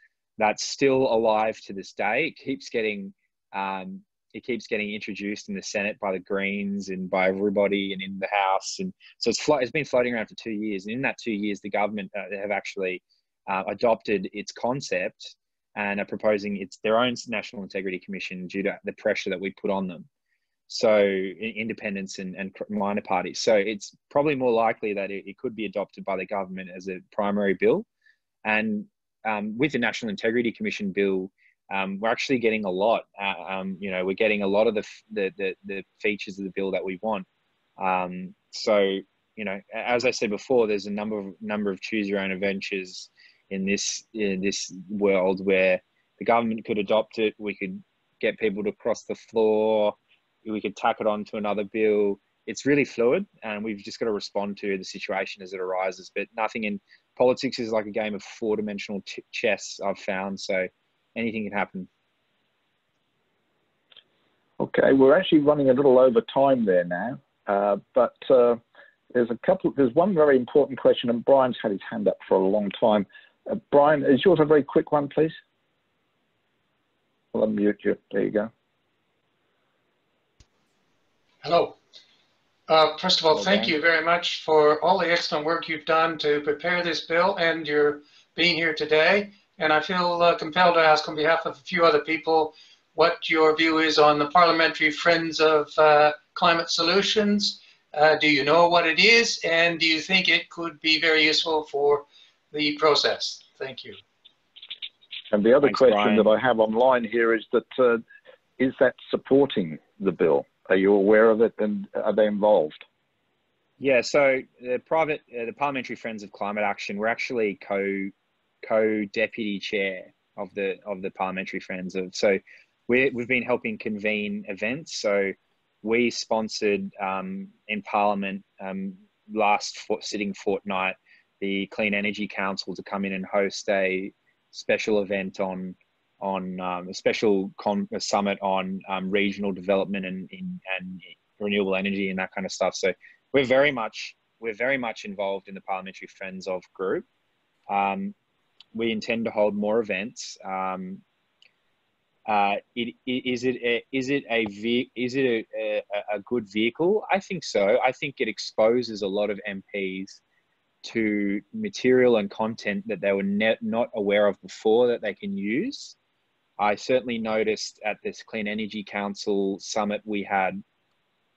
that's still alive to this day. It keeps getting um, it keeps getting introduced in the Senate by the Greens and by everybody and in the House. And so it's, it's been floating around for two years. And in that two years, the government uh, have actually uh, adopted its concept and are proposing it's their own National Integrity Commission due to the pressure that we put on them. So independents and, and minor parties. So it's probably more likely that it, it could be adopted by the government as a primary bill. And um, with the National Integrity Commission bill, um, we're actually getting a lot. Uh, um, you know, we're getting a lot of the, the, the, the features of the bill that we want. Um, so, you know, as I said before, there's a number of number of choose your own adventures in this in this world where the government could adopt it. We could get people to cross the floor. We could tack it on to another bill. It's really fluid, and we've just got to respond to the situation as it arises. But nothing in politics is like a game of four-dimensional chess. I've found so anything can happen. Okay, we're actually running a little over time there now, uh, but uh, there's a couple. There's one very important question, and Brian's had his hand up for a long time. Uh, Brian, is yours a very quick one, please? I'll unmute you. There you go. Hello. Uh, first of all, Hello, thank you very much for all the excellent work you've done to prepare this bill and your being here today. And I feel uh, compelled to ask on behalf of a few other people what your view is on the Parliamentary Friends of uh, Climate Solutions. Uh, do you know what it is? And do you think it could be very useful for the process? Thank you. And the other Thanks, question Brian. that I have online here is that uh, is that supporting the bill? Are you aware of it and are they involved? Yeah, so the private, uh, the Parliamentary Friends of Climate Action, we're actually co co-deputy chair of the of the parliamentary friends of so we we've been helping convene events so we sponsored um, in parliament um, last sitting fortnight the clean energy council to come in and host a special event on on um, a special con- a summit on um, regional development and, in, and renewable energy and that kind of stuff so we're very much we're very much involved in the parliamentary friends of group um, we intend to hold more events. Um, uh, it, is it a, is it a is it a, a, a, good vehicle? I think so. I think it exposes a lot of MPs to material and content that they were ne- not aware of before that they can use. I certainly noticed at this Clean Energy Council summit we had